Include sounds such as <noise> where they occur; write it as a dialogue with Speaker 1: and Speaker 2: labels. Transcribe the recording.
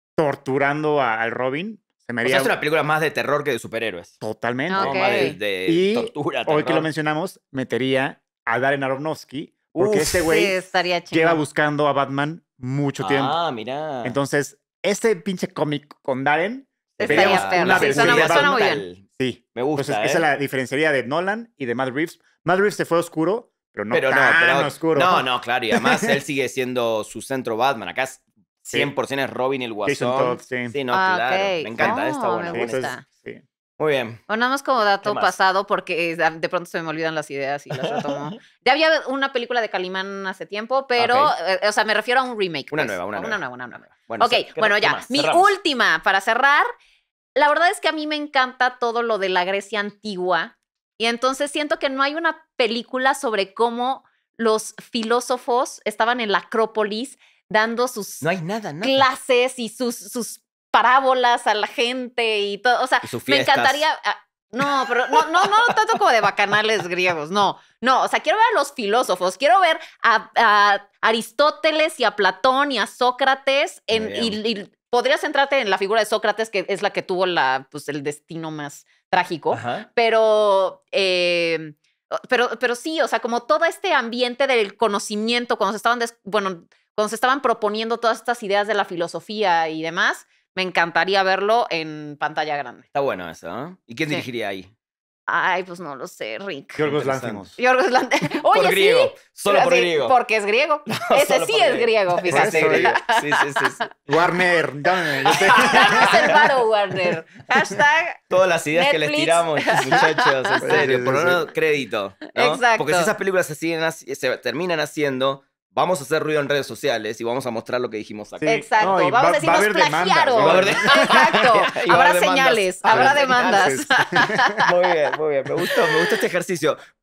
Speaker 1: torturando a- al Robin, se me
Speaker 2: O
Speaker 1: haría
Speaker 2: sea, es una película más de terror que de superhéroes.
Speaker 1: totalmente.
Speaker 2: ¿no?
Speaker 3: Ok.
Speaker 2: Más de, de
Speaker 1: Y
Speaker 2: tortura,
Speaker 1: Hoy que lo mencionamos, metería a Darren Aronofsky, porque
Speaker 2: Uf,
Speaker 1: este
Speaker 3: Sí,
Speaker 1: güey
Speaker 3: estaría chido.
Speaker 1: lleva buscando a Batman mucho tiempo.
Speaker 2: Ah, mira.
Speaker 1: Entonces, este pinche cómic con Darren,
Speaker 3: Estaría
Speaker 1: veríamos
Speaker 3: perro,
Speaker 1: una
Speaker 3: sí, suena- muy bien.
Speaker 1: Sí.
Speaker 2: Me gusta,
Speaker 1: Entonces,
Speaker 2: ¿eh?
Speaker 1: esa es la diferenciaría de Nolan y de Matt Reeves. Matt Reeves se fue oscuro, pero no
Speaker 2: pero no,
Speaker 1: tan
Speaker 2: pero,
Speaker 1: oscuro.
Speaker 2: No, no, claro. Y además él <laughs> sigue siendo su centro Batman. Acá es 100% es Robin el Guasón.
Speaker 1: Jason Todd, sí.
Speaker 2: Sí, no,
Speaker 3: Ah,
Speaker 2: claro.
Speaker 3: ok.
Speaker 2: Me encanta,
Speaker 3: Oh,
Speaker 2: está
Speaker 3: me
Speaker 2: buena.
Speaker 1: Sí,
Speaker 2: buena.
Speaker 3: gusta.
Speaker 1: entonces, sí.
Speaker 2: Muy bien.
Speaker 3: O nada más como dato pasado, porque eh, de pronto se me olvidan las ideas y las retomo. <laughs> ya había una película de Calimán hace tiempo, pero,
Speaker 2: Ok.
Speaker 3: eh, o sea, me refiero a un remake.
Speaker 2: Una
Speaker 3: pues.
Speaker 2: nueva, una
Speaker 3: Una
Speaker 2: nueva.
Speaker 3: nueva, una nueva.
Speaker 2: Bueno,
Speaker 3: ok,
Speaker 2: ¿qué- qué-
Speaker 3: bueno, ya.
Speaker 2: más?
Speaker 3: Mi
Speaker 2: Cerramos.
Speaker 3: última, para cerrar, la verdad es que a mí me encanta todo lo de la Grecia antigua. Y entonces siento que no hay una película sobre cómo los filósofos estaban en la Acrópolis dando sus
Speaker 2: No hay nada, nada.
Speaker 3: clases y sus, sus parábolas a la gente y todo. O sea, me encantaría. ah, No, pero no, no, no tanto como de bacanales griegos, no. No, o sea, quiero ver a los filósofos, quiero ver a, a Aristóteles y a Platón y a Sócrates. En, y podrías centrarte en la figura de Sócrates, que es la que tuvo la, pues, el destino más trágico.
Speaker 2: Ajá.
Speaker 3: Pero, eh, pero, pero sí, o sea, como todo este ambiente del conocimiento, cuando se estaban, des- bueno, cuando se estaban proponiendo todas estas ideas de la filosofía y demás, me encantaría verlo en pantalla grande.
Speaker 2: Está bueno eso, ¿no? ¿Y quién
Speaker 3: Sí.
Speaker 2: dirigiría ahí?
Speaker 3: Ay, pues no lo sé, Rick.
Speaker 1: Yorgos. Lanthimos.
Speaker 3: Yorgos Lanthimos. Oye,
Speaker 2: por
Speaker 3: sí.
Speaker 2: griego. Solo por
Speaker 3: Sí,
Speaker 2: griego.
Speaker 3: Porque es griego. <laughs> Ese sí es
Speaker 2: griego.
Speaker 3: fíjate.
Speaker 2: es griego. <laughs> Sí, sí, sí, sí.
Speaker 1: Warner, sé.
Speaker 3: Danos el varo, Warner. Hashtag.
Speaker 2: Todas las ideas que les tiramos, muchachos, en <laughs>
Speaker 1: Sí,
Speaker 2: serio,
Speaker 1: sí,
Speaker 2: por
Speaker 1: sí.
Speaker 2: lo menos crédito. ¿no?
Speaker 3: Exacto.
Speaker 2: Porque si esas películas se, siguen se terminan haciendo, vamos a hacer ruido en redes sociales y vamos a mostrar lo que dijimos acá.
Speaker 1: Sí.
Speaker 3: Exacto.
Speaker 1: No,
Speaker 3: Vamos
Speaker 1: va-
Speaker 3: a decir,
Speaker 1: va a
Speaker 3: nos plagiaron.
Speaker 2: va a haber de- <laughs>
Speaker 3: Exacto. <laughs>
Speaker 2: Va a
Speaker 3: Habrá
Speaker 2: haber
Speaker 3: señales,
Speaker 2: a
Speaker 3: habrá demandas.
Speaker 1: señales. <laughs>
Speaker 2: Muy bien, muy bien. Me gustó, me gustó este ejercicio.